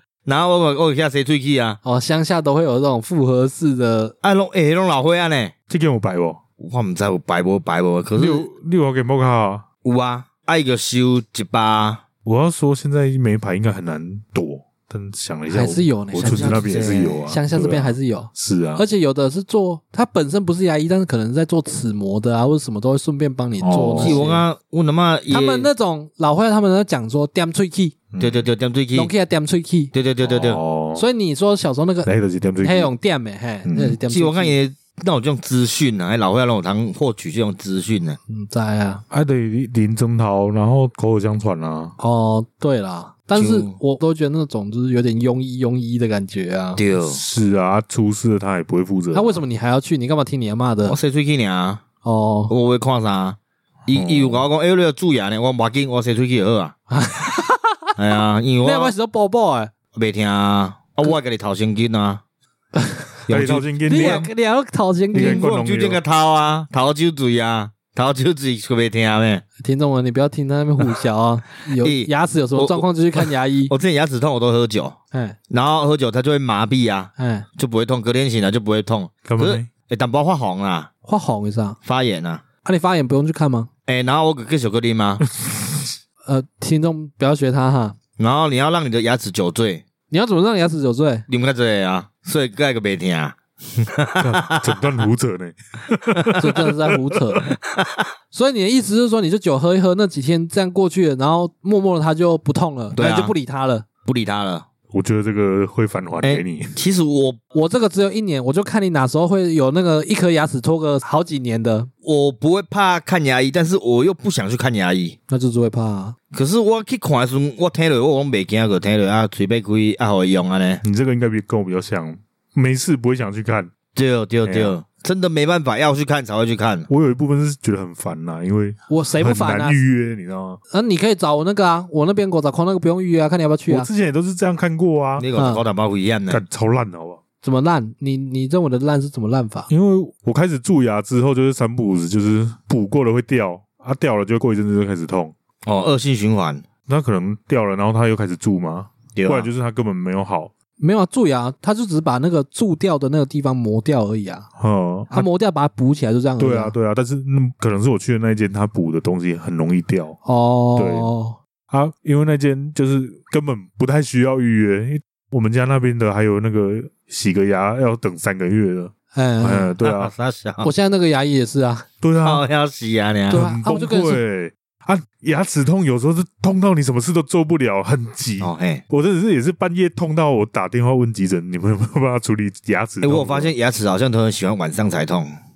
然后我我有遐洗喙齿啊，哦，乡下都会有这种复合式的，啊拢诶拢老伙仔呢，这个我摆哦，我毋知有白无白无，可是六六号给莫卡。哦有啊，爱个收一巴，我要说现在没牌应该很难躲，但想了一下，还是有呢我我村子那边也是有啊，乡下这边还对啊是有，是啊而，且有的是做，他本身不是牙医，但是可能在做齿模的啊，或者什么都会顺便帮你做哦那是些。我啊，阮阿嬷也他们那种老会，他们都讲说点喙齿，对对对点喙齿，拢去点喙齿，对对对对对，哦，所以你说小时候那个那个就是点还缀有点的欸嘿，嗯那是点是我喙看齿，伊那有这种资讯啊，迄老伙仔拢有通获取这种资讯呢。嗯，知啊。还哎得林征涛，然后口口相传啊，哦，对啦，但是就我都觉得那种就是有点庸医庸医的感觉啊。对，是啊，出事了他也不会负责。那为什么你还要去？你干嘛听你阿妈的我？洗喙齿尔，哦，我会看啥？伊伊有甲我讲，诶，你要注意啊呢，我无要紧，我洗喙齿就好啊。哎呀，因为那要我不要。是宝宝哎？袂听啊，啊，我甲你头先紧啊，戴套金给你你两个两个讨钱你给两个我酒精个头啊，头酒醉啊，头酒醉就袂听啊咩？听众们，你不要听他那边胡嚼 啊，有咦牙齿有什么状况就去看牙医。我之前牙齿痛我都喝酒，哎然后喝酒它就会麻痹啊，哎，就不会痛，隔天醒来就不会痛，欸干嘛可呢是？会淡薄发啊红啦，画红一下。发炎啊，啊，你发炎不用去看吗？诶，然后我继续个啉 啊，呃，听众不要学他哈。然后你要让你的牙齿酒醉，你要怎么让牙齿酒醉？啉较醉啊，所以个个袂听啊，整段胡扯呢？这真的是在胡 扯。所以你的意思是说，你就酒喝一喝，那几天这样过去了，然后默默的他就不痛了，对啊然后你就不理他了。不理他了。我觉得这个会返还给你。其实我我这个只有一年，我就看你哪时候会有那个一颗牙齿拖个好几年的，我不会怕看牙医，但是我又不想去看牙医。那就是会怕、啊。可是我去看的时阵，我听落我讲袂惊个，听落啊随便开啊互伊用安尼。你这个应该比跟我比较像，没事不会想去看。对对哎呀对，真的没办法，要去看才会去看。我有一部分是觉得很烦呐、因为我谁不很烦啊难？预约，你知道吗？啊，你可以找我那个啊，我那边狗仔框那个不用预约啊，看你要不要去我啊？之前也都是这样看过啊，那个高蛋白不一样的，干超烂的好不好？怎么烂？你你认为的烂是怎么烂法？因为我开始蛀牙之后，就是三不五时，就是补过了会掉，啊掉了就过一阵子就开始痛。哦，恶性循环。那可能掉了，然后它又开始蛀吗？对不啊然，就是它根本没有好。没有啊，蛀牙，他就只是把那个蛀掉的那个地方磨掉而已啊，嗯，他磨掉把它补起来就这样而已、对啊，对啊，但是嗯可能是我去的那一间，它补的东西很容易掉哦，啊，因为那间就是根本不太需要预约。因为我们家那边的还有那个洗个牙要等三个月的，对，嗯，嗯，对啊， 傻小，我现在那个牙医也是啊，对啊，好要死啊你啊对！啊很啊崩我就跟你说溃啊！牙齿痛有时候是痛到你什么事都做不了，很急。哦嘿，我真的是也是半夜痛到我打电话问急诊，你们有没有办法处理牙齿哎，痛？我有发现牙齿好像都很喜欢晚上才痛，